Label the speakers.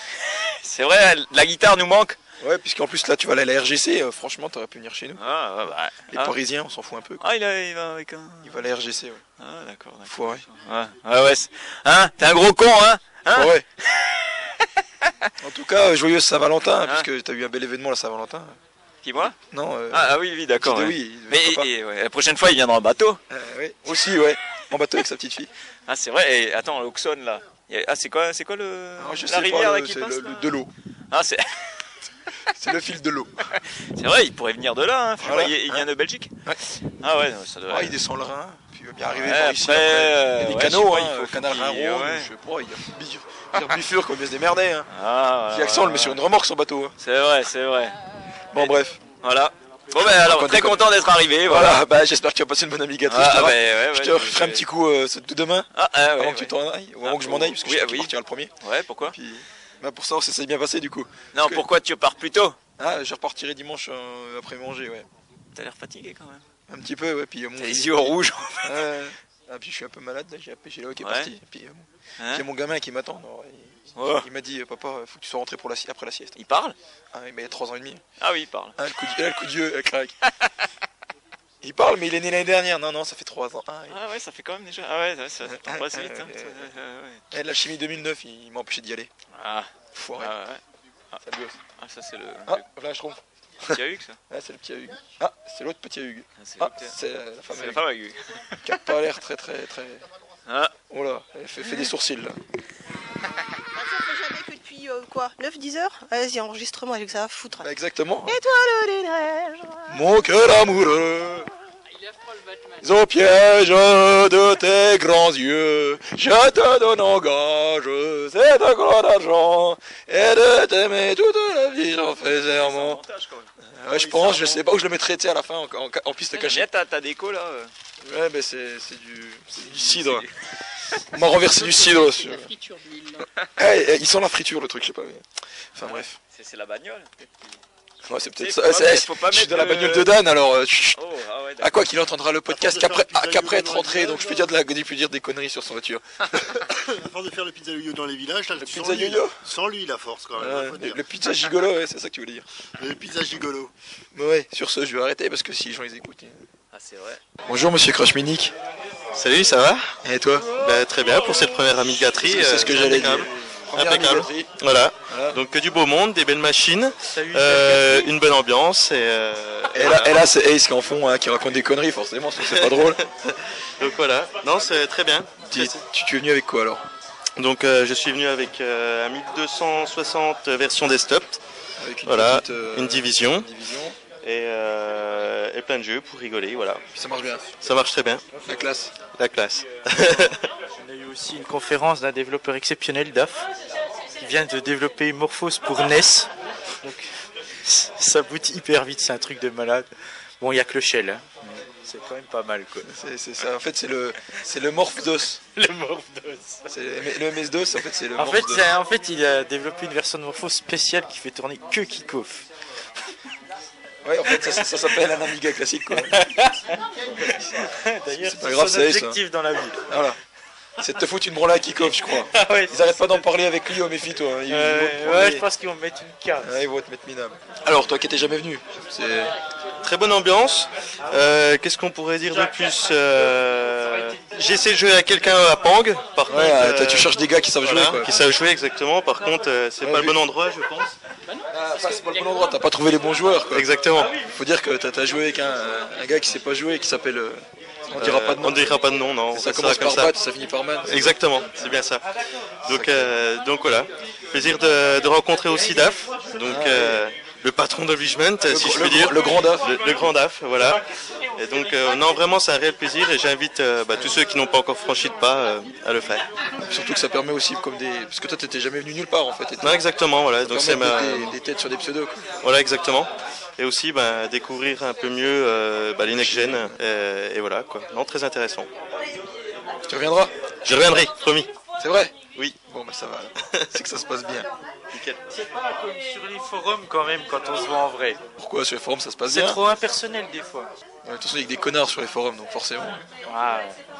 Speaker 1: C'est vrai, la guitare nous manque.
Speaker 2: Ouais, puisqu'en plus, là, tu vas aller à la RGC, euh, franchement, t'aurais pu venir chez nous.
Speaker 1: Ah, ouais, bah.
Speaker 2: Les
Speaker 1: ah.
Speaker 2: Parisiens, on s'en fout un peu. quoi.
Speaker 1: Ah, il, a- il va avec un.
Speaker 2: Ils vont à la RGC, ouais.
Speaker 1: Ah, d'accord, d'accord.
Speaker 2: Foiré.
Speaker 1: Ouais, ouais, ouais. c'est- Hein T'es un gros con, hein Hein
Speaker 2: ouais. en tout cas, euh, joyeuse Saint-Valentin, hein,
Speaker 1: Hein
Speaker 2: puisque t'as eu un bel événement, la Saint-Valentin.
Speaker 1: Qui, moi
Speaker 2: Non, euh,
Speaker 1: ah, ah, oui, oui, d'accord.
Speaker 2: JD,
Speaker 1: ouais.
Speaker 2: oui. il-
Speaker 1: Mais
Speaker 2: il- papa.
Speaker 1: et- et, ouais, la prochaine fois, il viendra en bateau.
Speaker 2: Euh, ouais. Aussi, ouais. En bateau avec sa petite fille.
Speaker 1: Ah, c'est vrai. Et, attends, l'Auxonne, là. Il y a- Ah, c'est quoi, c'est quoi le.
Speaker 2: Ah, je
Speaker 1: la
Speaker 2: sais pas,
Speaker 1: rivière, là,
Speaker 2: le-
Speaker 1: qui
Speaker 2: c'est
Speaker 1: passe
Speaker 2: le-
Speaker 1: là
Speaker 2: le- de l'eau.
Speaker 1: Ah, c'est
Speaker 2: C'est le fil de l'eau.
Speaker 1: c'est vrai, il pourrait venir de là. Hein. Je
Speaker 2: Voilà,
Speaker 1: vois, il, il vient de Belgique.
Speaker 2: Ouais.
Speaker 1: Ah, ouais, non, ça devrait.
Speaker 2: Ah, il descend le Rhin, puis il va bien arriver
Speaker 1: Ouais,
Speaker 2: par ici.
Speaker 1: après,
Speaker 2: après. Il y a des
Speaker 1: euh, ouais, je sais
Speaker 2: canaux,
Speaker 1: pas,
Speaker 2: hein,
Speaker 1: il faut-
Speaker 2: le canal
Speaker 1: faut
Speaker 2: Rhin
Speaker 1: qu'il-
Speaker 2: rond,
Speaker 1: ouais.
Speaker 2: je sais pas, il y a bifur, il y a bifur qu'on vient se démerder. Hein.
Speaker 1: Ah, ouais,
Speaker 2: Puis Accent, on
Speaker 1: ouais,
Speaker 2: le met
Speaker 1: ouais.
Speaker 2: sur une remorque son bateau. hein.
Speaker 1: C'est vrai, c'est vrai.
Speaker 2: Bon, bref.
Speaker 1: Voilà. Bon, ben alors,
Speaker 2: Quand-
Speaker 1: très
Speaker 2: quand-
Speaker 1: content d'être arrivé. Voilà.
Speaker 2: Voilà, bah, j'espère que tu as passé une bonne navigatrice.
Speaker 1: Ah,
Speaker 2: je te,
Speaker 1: bah,
Speaker 2: ra-
Speaker 1: ouais, ouais,
Speaker 2: hein. je te
Speaker 1: je-
Speaker 2: ferai un petit coup euh, ce- demain,
Speaker 1: Ah, ah, ouais,
Speaker 2: avant
Speaker 1: ouais.
Speaker 2: que tu t'en ailles, ou avant
Speaker 1: Ah,
Speaker 2: que je m'en aille, parce que
Speaker 1: oui,
Speaker 2: je sais
Speaker 1: ah,
Speaker 2: que
Speaker 1: oui.
Speaker 2: tu partiras le premier.
Speaker 1: Ouais, pourquoi
Speaker 2: Puis, bah, pour savoir si ça s'est bien passé du coup.
Speaker 1: Non,
Speaker 2: que-
Speaker 1: pourquoi tu pars plus tôt
Speaker 2: Ah, je repartirai dimanche euh, après manger, ouais.
Speaker 1: T'as l'air fatigué quand même.
Speaker 2: Un petit peu, ouais. Puis, euh, mon...
Speaker 1: T'as les yeux rouges.
Speaker 2: Ouais. Ah, puis je suis un peu malade, là, j'ai j'ai l'œil qui est
Speaker 1: Ouais.
Speaker 2: parti. Puis, euh,
Speaker 1: Hein
Speaker 2: Il y a mon gamin qui m'attend. alors, il-
Speaker 1: Ouais.
Speaker 2: Il m'a dit, euh, papa, faut que tu sois rentré pour la, si- après la sieste.
Speaker 1: Il parle
Speaker 2: Ah, mais il a 3 ans et demi.
Speaker 1: Ah, oui, il parle.
Speaker 2: Ah, le coup de, ah, le coup de vieux, euh, craque. Il parle, mais il est né l'année dernière. Non, non, ça fait 3 ans. Ah,
Speaker 1: Ah, ouais, ça fait quand même déjà. Ah, ouais, ça, ça, ça
Speaker 2: Ah,
Speaker 1: passe
Speaker 2: ah,
Speaker 1: vite. hein.
Speaker 2: ouais.
Speaker 1: Ça- ça- ça- ouais.
Speaker 2: et la chimie 2009, il, m'a empêché d'y aller.
Speaker 1: Ah,
Speaker 2: Foiré.
Speaker 1: ah, ouais.
Speaker 2: ça le gosse.
Speaker 1: Ah, ça, c'est le.
Speaker 2: Ah, voilà, je trompe.
Speaker 1: le petit Hugues, ça.
Speaker 2: Ah, c'est le petit Hugues. Ah, c'est l'autre petit Hugues.
Speaker 1: Ah, c'est
Speaker 2: Ah,
Speaker 1: le-
Speaker 2: c'est euh, la femme
Speaker 1: c'est la
Speaker 2: Hugues,
Speaker 1: femme à Hugues.
Speaker 2: qui a pas l'air très, très, très.
Speaker 1: Ah.
Speaker 2: Oh là, elle fait, fait des sourcils là.
Speaker 3: Ça fait jamais que depuis euh, quoi 9-10 heures Vas-y, enregistrement, j'ai que ça à foutre.
Speaker 2: Bah, exactement.
Speaker 3: Étoile des neiges.
Speaker 2: Mon cœur amoureux.
Speaker 4: Il a froid le Batman.
Speaker 2: Au piège de tes grands yeux, je te donne en gage, c'est un grand argent, et de t'aimer toute la vie, j'en fais serment. Ouais, je pense, je sais pas où je le mettrai, tu sais, à la fin, en, en- en piste cachée.
Speaker 1: J'ai ta, ta déco là. euh.
Speaker 2: Ouais, mais c'est c'est du, c'est du cidre. On m'a renversé du cidre.
Speaker 4: C'est
Speaker 2: sur-
Speaker 4: de la friture d'huile.
Speaker 2: Eh, eh, il sent la friture, le truc, je sais pas. mais- Enfin, bref.
Speaker 1: C'est c'est la bagnole. peut-être.
Speaker 2: Ouais, c'est peut-être
Speaker 1: Tu sais,
Speaker 2: ça.
Speaker 1: faut pas
Speaker 2: C'est-
Speaker 1: mettre- faut pas
Speaker 2: je suis
Speaker 1: mettre
Speaker 2: dans la
Speaker 1: le-
Speaker 2: bagnole de Dan, alors. euh, chut.
Speaker 1: Oh, ah ouais, d'accord.
Speaker 2: à quoi qu'il entendra le podcast
Speaker 5: faire le
Speaker 2: qu'après
Speaker 5: pizza
Speaker 2: ah, qu'après
Speaker 5: Yolo
Speaker 2: être
Speaker 5: dans les
Speaker 2: rentré, donc je peux dire de la, je peux dire des conneries sur sa voiture.
Speaker 5: À force de faire le pizza yo dans les villages, là, sans,
Speaker 2: pizza
Speaker 5: lui,
Speaker 2: yo-yo
Speaker 5: sans lui, la force quand même. hein,
Speaker 2: Euh,
Speaker 5: faut
Speaker 2: le,
Speaker 5: dire.
Speaker 2: le pizza gigolo, ouais, c'est ça que tu voulais dire.
Speaker 5: Le pizza gigolo.
Speaker 2: Mais ouais, sur ce, je vais arrêter parce que si les gens les écoutent. ils-
Speaker 1: Ah, c'est vrai.
Speaker 2: Bonjour Monsieur Crush Minique.
Speaker 6: Salut, ça va
Speaker 2: Et toi
Speaker 6: Bah, Très bien pour cette première amie de gâterie.
Speaker 2: C'est ce que j'allais dire. Première
Speaker 6: Impeccable.
Speaker 2: amigaterie.
Speaker 6: Voilà.
Speaker 2: Voilà.
Speaker 6: Donc que du beau monde, des belles machines,
Speaker 7: Salut,
Speaker 6: euh, une bonne ambiance et. euh,
Speaker 2: Et là,
Speaker 6: voilà.
Speaker 2: et là c'est Ace qui en font, hein, qui raconte des conneries forcément, sinon c'est pas drôle.
Speaker 6: Donc voilà. Non, c'est très bien.
Speaker 2: Tu, tu- tu es venu avec quoi alors
Speaker 6: Donc euh, je suis venu avec euh, un 1260 version desktop,
Speaker 2: Avec une
Speaker 6: voilà,
Speaker 2: petite, euh,
Speaker 6: une division
Speaker 2: division.
Speaker 6: et, euh, et plein de jeux pour rigoler. Voilà.
Speaker 2: Puis ça marche bien.
Speaker 6: Ça marche très bien.
Speaker 2: La classe.
Speaker 6: La classe.
Speaker 7: On a eu aussi une conférence d'un développeur exceptionnel, DAF, qui vient de développer Morphos pour NES. Donc, ça boot hyper vite, c'est un truc de malade. Bon, il n'y a que le shell, hein, mais c'est quand même pas mal, quoi.
Speaker 2: C'est- c'est ça. En fait, c'est le, c'est le Morph DOS.
Speaker 7: Le Morphos.
Speaker 2: C'est le, le MS DOS. En fait, c'est le
Speaker 7: En
Speaker 2: Morph
Speaker 7: fait,
Speaker 2: DOS.
Speaker 7: c'est- en fait, il a développé une version de Morphos spéciale qui fait tourner que Kikoff.
Speaker 2: Ouais, en fait, ça, ça- ça s'appelle un Amiga classique. Quoi.
Speaker 7: D'ailleurs,
Speaker 2: c'est pas grave,
Speaker 7: son
Speaker 2: c'est ça.
Speaker 7: objectif dans la vie.
Speaker 2: Voilà. C'est de te foutre une branlée à Kikoff, je crois.
Speaker 7: Ah ouais,
Speaker 2: Ils arrêtent pas d'en parler avec lui, oh méfie-toi. hein. Ils, ils vont te
Speaker 7: Euh,
Speaker 2: prendre
Speaker 7: ouais,
Speaker 2: les-
Speaker 7: je pense qu'ils vont mettre une carte.
Speaker 2: Ouais, ils vont te mettre minable. Alors, toi qui étais jamais venu, c'est
Speaker 6: Très bonne ambiance. Euh, Qu'est-ce qu'on pourrait dire de plus Euh, J'ai essayé de jouer à quelqu'un à Pang. Par contre,
Speaker 2: Ouais,
Speaker 6: euh,
Speaker 2: t'as- tu cherches des gars qui savent
Speaker 6: voilà,
Speaker 2: jouer quoi.
Speaker 6: qui savent jouer exactement. Par contre, euh, c'est
Speaker 2: Ouais,
Speaker 6: pas
Speaker 2: vu-
Speaker 6: le bon endroit, je pense.
Speaker 2: Ah, ça, c'est pas le bon endroit, t'as pas trouvé les bons joueurs quoi.
Speaker 6: Exactement.
Speaker 2: Faut dire que t'as t'as joué avec un, un gars qui sait pas jouer qui s'appelle. euh, on dira
Speaker 6: Euh,
Speaker 2: pas de nom.
Speaker 6: On dira pas de nom, non. on
Speaker 2: Ça
Speaker 6: restera
Speaker 2: commence
Speaker 6: comme
Speaker 2: par bat, ça finit par man.
Speaker 6: Exactement, c'est bien ça. Donc, euh, donc voilà. Plaisir de, de rencontrer aussi DAF, donc euh, le patron de Vigement, si je
Speaker 2: le
Speaker 6: puis
Speaker 2: gr-
Speaker 6: dire.
Speaker 2: le grand DAF.
Speaker 6: Le, le grand DAF, voilà. Et donc, euh, non, vraiment, c'est un réel plaisir et j'invite euh, bah, tous ceux qui n'ont pas encore franchi de pas euh, à le faire.
Speaker 2: Surtout que ça permet aussi comme des. Parce que toi t'étais jamais venu nulle part en fait.
Speaker 6: Non, exactement, voilà.
Speaker 2: Donc
Speaker 6: Donc, c'est ma.
Speaker 2: des, des têtes sur des pseudos. quoi.
Speaker 6: Voilà, exactement. Et aussi, bah, découvrir un peu mieux euh, bah, les next-gen. euh, et voilà, quoi. Non, très intéressant.
Speaker 2: Tu reviendras
Speaker 6: Je reviendrai, promis.
Speaker 2: C'est vrai
Speaker 6: Oui.
Speaker 2: Bon bah ça va. alors. C'est que ça se passe bien.
Speaker 6: Nickel.
Speaker 7: C'est pas comme sur les forums quand même quand on se voit en vrai.
Speaker 2: Pourquoi sur les forums ça se passe
Speaker 7: C'est
Speaker 2: bien
Speaker 7: trop impersonnel des fois.
Speaker 2: Ouais, De toute façon, il y a que des connards sur les forums donc forcément.
Speaker 7: Ah,